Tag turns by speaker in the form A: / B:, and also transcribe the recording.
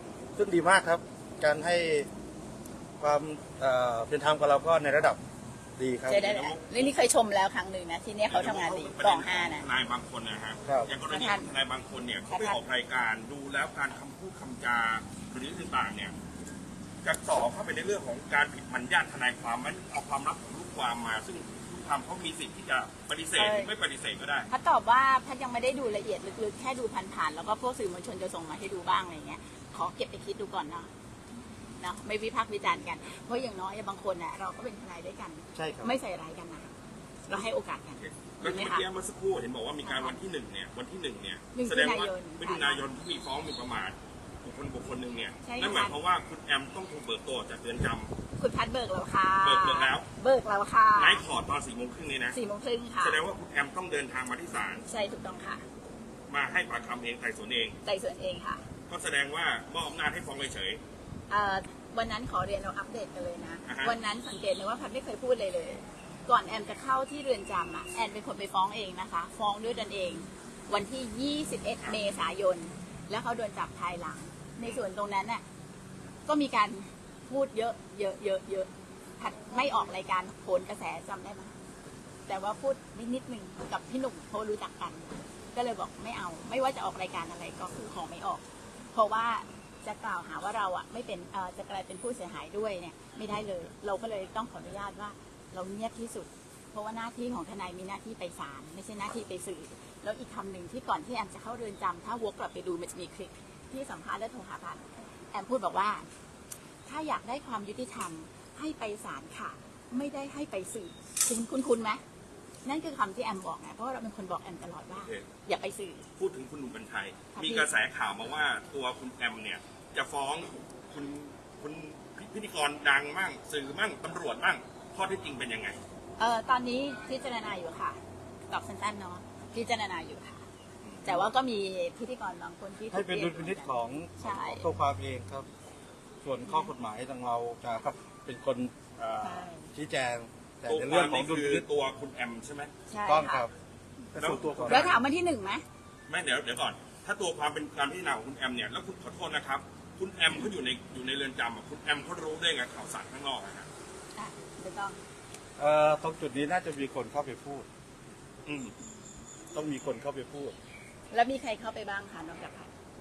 A: ซึ่งดีมากครับ การให้ความเอ่อเป็นธรรมกับเราก็ในระดับดีครับ
B: ใช่ได้แหละเรื่องนี้เคยชมแล้วครั้งหนึ่งนะ ที่เนี่ยเขาทำงานดีกองห้านะ
C: ทนายบางคนนะฮะ
A: ครับ
C: อย่างกรณีของทนายบางคนเนี่ยเขาไป
B: ครับ
C: ออกรายการดูแล้วการคำพูดคำจาหรือต่างๆเนี่ยจะสอบเข้าไปในเรื่องของการผิดมัญญาติทนายความมันเอาความลับของลูกความมา ซึ่ง ลูกความเขามีสิทธิ์ที่จะปฏิเสธหรือไม่ปฏิเสธก็ได้
B: พัดตอบว่าพัดยังไม่ได้ดูละเอียดลึกๆ แค่ดูผ่านๆ แล้วก็พวกสื่อมวลชนจะส่งมาให้ดูบ้างอะไรเงี้ย ขอเก็บไปคิดดูก่อนเนาะเนาะไม่วิพากษ์วิจารณ์กัน เพราะอย่างน้อยบางคนน่ะเราก็เป็นทนายด้วยกัน
A: ใช่ครับ
B: ไม่ใส่ร้ายกันนะเราให้โอกาสกัน
C: แล้วเมื่อกี้เมื่อสักครู่เห็นบอกว่ามีการวันที่หนึ่งเนี่ยวันที่หนึ่งเนี่ย
B: หนึ่ง
C: แสดงว่า
B: มิถุนายน
C: มิถุนายนที่มีฟ้องหมีประมาทบุคคลบุคคลหนึ่งเนี่ย
B: ใช่ค่ะ
C: นั่นหมายความว่าคุณแอมต้องถูกเบิกตัวออกจากเรือนจำ
B: คุณพัดเบิกเราค่ะ
C: เบิกเบิกแล้ว
B: เบิกเราค่ะ
C: ไลฟ์คอร์ดตอนสี่โมงครึ่งนี้นะ
B: สี่โมงครึ่งค่ะ
C: แสดงว่าคุณแอมต้องเดินทางมาที่ศาล
B: ใช่ถูกต้องค่ะ
C: มาให้ปากคำเองไต่สวนเอง
B: ไต่สวนเองค่ะ
C: ก็แสดงว่ามอบอำนาจให้ฟ้องเฉย
B: เอ่อวันนั้นขอเรียนเราอัปเดตกันเลยนะ
C: อ่าฮะ
B: วันนั้นสังเกตเลยว่าพัดไม่เคยพูดเลยเลย ก่อนแอมจะเข้าที่เรือนจำอะแอนเป็นคนไปฟ้องเองนะคะ ฟ้องด้วยตนเอง วันที่ 21 เมษายน แล้วเขาโดนจับภายหลัง ในส่วนตรงนั้นน่ะก็มีการ พูดเยอะ เยอะเยอะเยอะพัดไม่ออกรายการโผลกระแสจำได้ไหมแต่ว่าพูดนิดนิดหนึ่งกับพี่หนุ่มเพราะรู้จักกัน ก็เลยบอกไม่เอา ไม่ว่าจะออกรายการอะไรก็คือขอไม่ออก เพราะว่าจะกล่าวหาว่าเราอะไม่เป็นเอ่อจะกลายเป็นผู้เสียหายด้วยเนี่ย ไม่ได้เลย เราก็เลยต้องขออนุญาตว่า เราเงียบที่สุด เพราะว่าหน้าที่ของทนายมีหน้าที่ไปศาลไม่ใช่หน้าที่ไปสื่อ แล้วอีกคำหนึ่งที่ก่อนที่แอมจะเข้าเรือนจำถ้าวกกลับไปดูมันจะมีคลิปที่สัมภาษณ์และโทรหาพันแอมพูดบอกว่า ถ้าอยากได้ความยุติธรรมให้ไปศาลค่ะ ไม่ได้ให้ไปสื่อคุณคุณคุณไหมนั่นคือคำที่แอมบอกไงเพราะว่าเราเป็นคนบอกแอมตลอดว่า
C: โอเค
B: อย่าไปสื่อ
C: ๆพูดถึงคุณหนุ่มกัญชัย
B: ครับ
C: มี
B: พี่
C: กระแสข่าวมาว่าตัวคุณแอมเนี่ย จะฟ้องคุณคุณพิธีกรดังมั่ง สื่อมั่งตำรวจมั่งข้อเที่จริงเป็นยังไง
B: เอ่อตอนนี้พิจารณาอยู่ค่ะ ตอบสั้นๆเนาะพิจารณาอยู่ค่ะ
C: อ
B: แต่ว่าก็มีพิธีกรบางคนที่
A: ให้เป็นดุลพินิจของ
B: ใช่
A: ตัวความเองครับ ส่วนข้อกฎหมายทางเราจะครับเป็นคนเอ่อ
B: ใช่
A: ชี้แจง แต่
C: ตัว
A: ใน
C: ค
A: เรื่
C: วา
A: อง
C: ม
A: ของ
C: นี่
A: ดุล
C: คื
A: พิ
C: อ
A: นิจ
C: ตัวคุณแอมใช่ไหม
B: ใช่
A: ต้องค
B: ค่ะ
A: รับเป็นส่วนตัวของ
B: แล้วถามมาที่หนึ่งไหม
C: ไม่เดี๋ยวเดี๋ยวก่อน ถ้าตัวความเป็นการพิจารณาของคุณแอมเนี่ยแล้วคุณขอโทษนะครับ คุณแอมเขาอยู่ในอยู่ในเรือนจำอะคุณแอมเขารู้ได้ไงข่าวสารข้างนอกอะฮะ
B: อะไม่ต้อง
A: เอ่อตรงจุดนี้น่าจะมีคนเข้าไปพูด
C: อืม
A: ต้องมีคนเข้าไปพูด
B: แล้วมีใครเข้าไปบ้างคะนอกจากใคร